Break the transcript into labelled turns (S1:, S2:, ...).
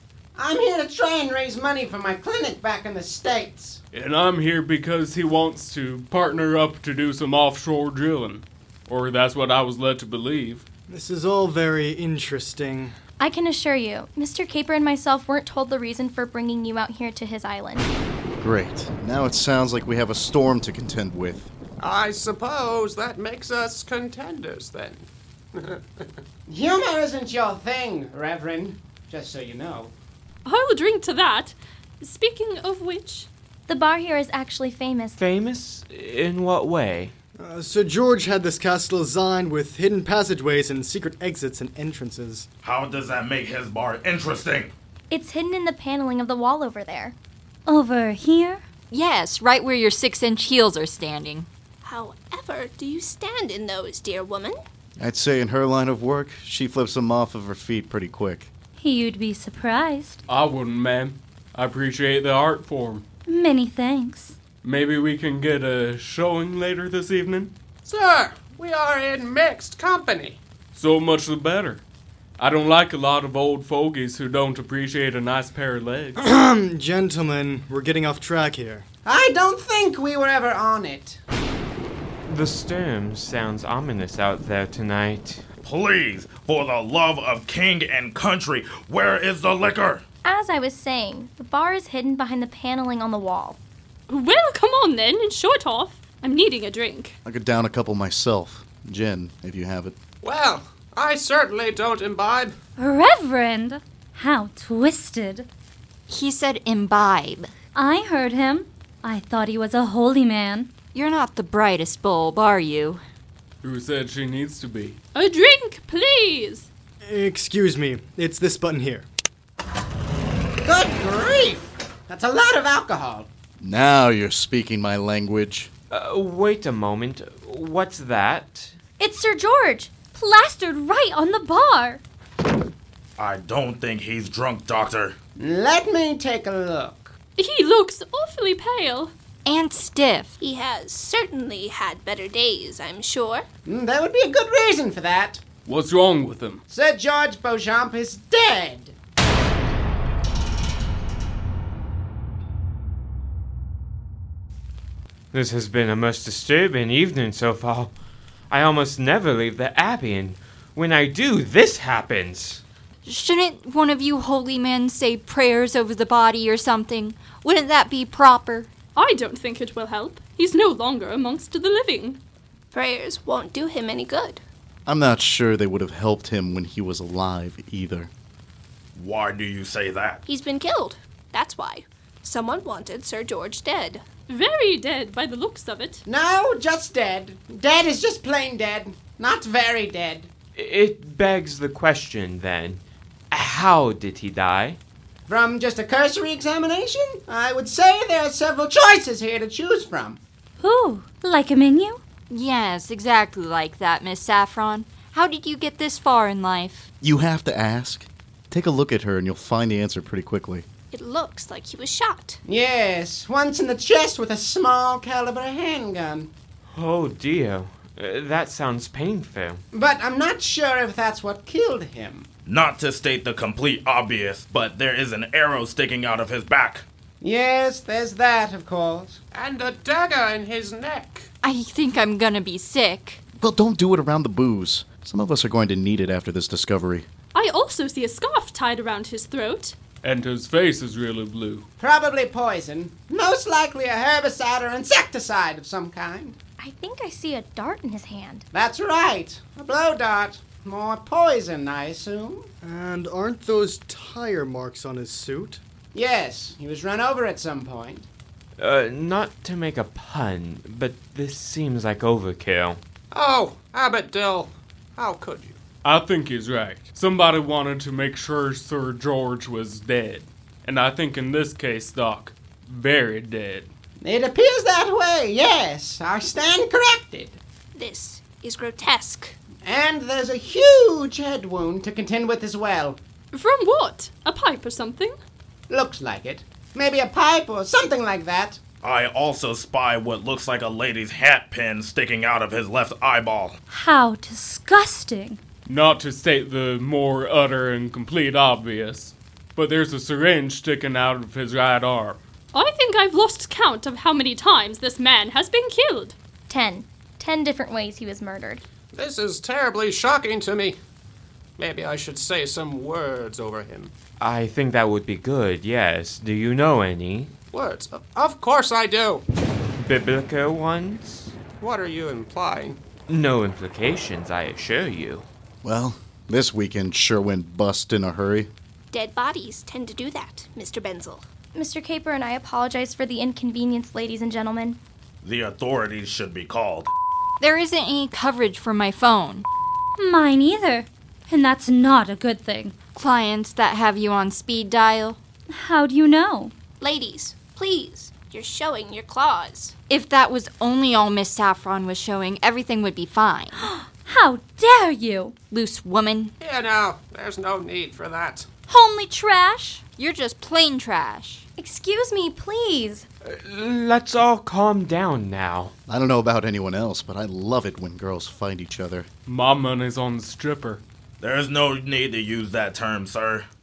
S1: I'm here to try and raise money for my clinic back in the States.
S2: And I'm here because he wants to partner up to do some offshore drilling. Or that's what I was led to believe.
S3: This is all very interesting.
S4: I can assure you, Mr. Caper and myself weren't told the reason for bringing you out here to his island.
S5: Great. Now it sounds like we have a storm to contend with.
S6: I suppose that makes us contenders then.
S1: Humor isn't your thing, Reverend, just so you know.
S7: I'll drink to that. Speaking of which,
S4: The bar here is actually famous.
S8: Famous? In what way?
S3: Uh, Sir George had this castle designed with hidden passageways and secret exits and entrances.
S9: How does that make his bar interesting?
S4: It's hidden in the paneling of the wall over there.
S10: Over here?
S11: Yes, right where your six inch heels are standing.
S12: However, do you stand in those, dear woman?
S5: I'd say in her line of work, she flips him off of her feet pretty quick.
S10: You'd be surprised.
S2: I wouldn't, ma'am. I appreciate the art form.
S10: Many thanks.
S2: Maybe we can get a showing later this evening?
S6: Sir, we are in mixed company.
S2: So much the better. I don't like a lot of old fogies who don't appreciate a nice pair of legs.
S3: Gentlemen, we're getting off track here.
S1: I don't think we were ever on it.
S8: The storm sounds ominous out there tonight.
S9: Please, for the love of king and country, where is the liquor?
S4: As I was saying, the bar is hidden behind the paneling on the wall.
S7: well, come on then and show it off. I'm needing a drink.
S5: I could down a couple myself. Gin, if you have it.
S6: Well, I certainly don't imbibe.
S10: Reverend! How twisted.
S11: He said imbibe.
S10: I heard him. I thought he was a holy man.
S11: You're not the brightest bulb, are you?
S2: who said she needs to be?
S7: A drink, please.
S3: Excuse me, it's this button here.
S1: Good grief! That's a lot of alcohol.
S5: Now you're speaking my language.
S8: Uh, wait a moment. What's that?
S10: It's Sir George, plastered right on the bar.
S9: I don't think he's drunk, Doctor.
S1: Let me take a look.
S7: He looks awfully pale.
S11: And stiff.
S12: He has certainly had better days, I'm sure.
S1: Mm, There would be a good reason for that.
S2: What's wrong with him?
S1: Sir George Beauchamp is dead.
S8: This has been a most disturbing evening so far. I almost never leave the abbey, and when I do, this happens.
S11: Shouldn't one of you holy men say prayers over the body or something? Wouldn't that be proper?
S7: I don't think it will help. He's no longer amongst the living.
S12: Prayers won't do him any good.
S5: I'm not sure they would have helped him when he was alive either.
S9: Why do you say that?
S12: He's been killed. That's why. Someone wanted Sir George dead.
S7: Very dead by the looks of it.
S1: No, just dead. Dead is just plain dead. Not very dead.
S8: It begs the question then how did he die?
S1: From just a cursory examination, I would say there are several choices here to choose from.
S10: Ooh, like a menu?
S11: Yes, exactly like that, Miss Saffron. How did you get this far in life?
S5: You have to ask. Take a look at her and you'll find the answer pretty quickly.
S12: It looks like he was shot.
S1: Yes, once in the chest with a small caliber handgun.
S8: Oh dear, Uh, that sounds painful.
S1: But I'm not sure if that's what killed him.
S9: Not to state the complete obvious, but there is an arrow sticking out of his back.
S1: Yes, there's that, of course.
S6: And a dagger in his neck.
S11: I think I'm gonna be sick.
S5: Well, don't do it around the booze. Some of us are going to need it after this discovery.
S7: I also see a scarf tied around his throat.
S2: And his face is really blue.
S1: Probably poison. Most likely a herbicide or insecticide of some kind.
S4: I think I see a dart in his hand.
S1: That's right, a blow dart. More poison, I assume.
S3: And aren't those tire marks on his suit?
S1: Yes, he was run over at some point.
S8: Uh, not to make a pun, but this seems like overkill.
S6: Oh, Abbott Dill, how could you?
S2: I think he's right. Somebody wanted to make sure Sir George was dead. And I think in this case, Doc, very dead.
S1: It appears that way, yes. I stand corrected.
S12: This is grotesque.
S1: And there's a huge head wound to contend with as well.
S7: From what? A pipe or something?
S1: Looks like it. Maybe a pipe or something like that.
S9: I also spy what looks like a lady's hat pin sticking out of his left eyeball.
S10: How disgusting!
S2: Not to state the more utter and complete obvious, but there's a syringe sticking out of his right arm.
S7: I think I've lost count of how many times this man has been killed.
S4: Ten. Ten different ways he was murdered.
S6: This is terribly shocking to me. Maybe I should say some words over him.
S8: I think that would be good, yes. Do you know any?
S6: Words? Of- Of course I do.
S8: Biblical ones?
S6: What are you implying?
S8: No implications, I assure you.
S5: Well, this weekend sure went bust in a hurry.
S12: Dead bodies tend to do that, Mr. Benzel.
S4: Mr. Caper and I apologize for the inconvenience, ladies and gentlemen.
S9: The authorities should be called.
S11: There isn't any coverage for my phone.
S10: Mine either. And that's not a good thing.
S11: Clients that have you on speed dial.
S10: How do you know?
S12: Ladies, please, you're showing your claws.
S11: If that was only all Miss Saffron was showing, everything would be fine.
S10: How dare you!
S11: Loose woman.
S6: Yeah, no, there's no need for that.
S11: Homely trash. You're just plain trash.
S4: Excuse me, please.
S8: Uh, Let's all calm down now.
S5: I don't know about anyone else, but I love it when girls fight each other.
S2: My money's on the stripper.
S9: There's no need to use that term, sir.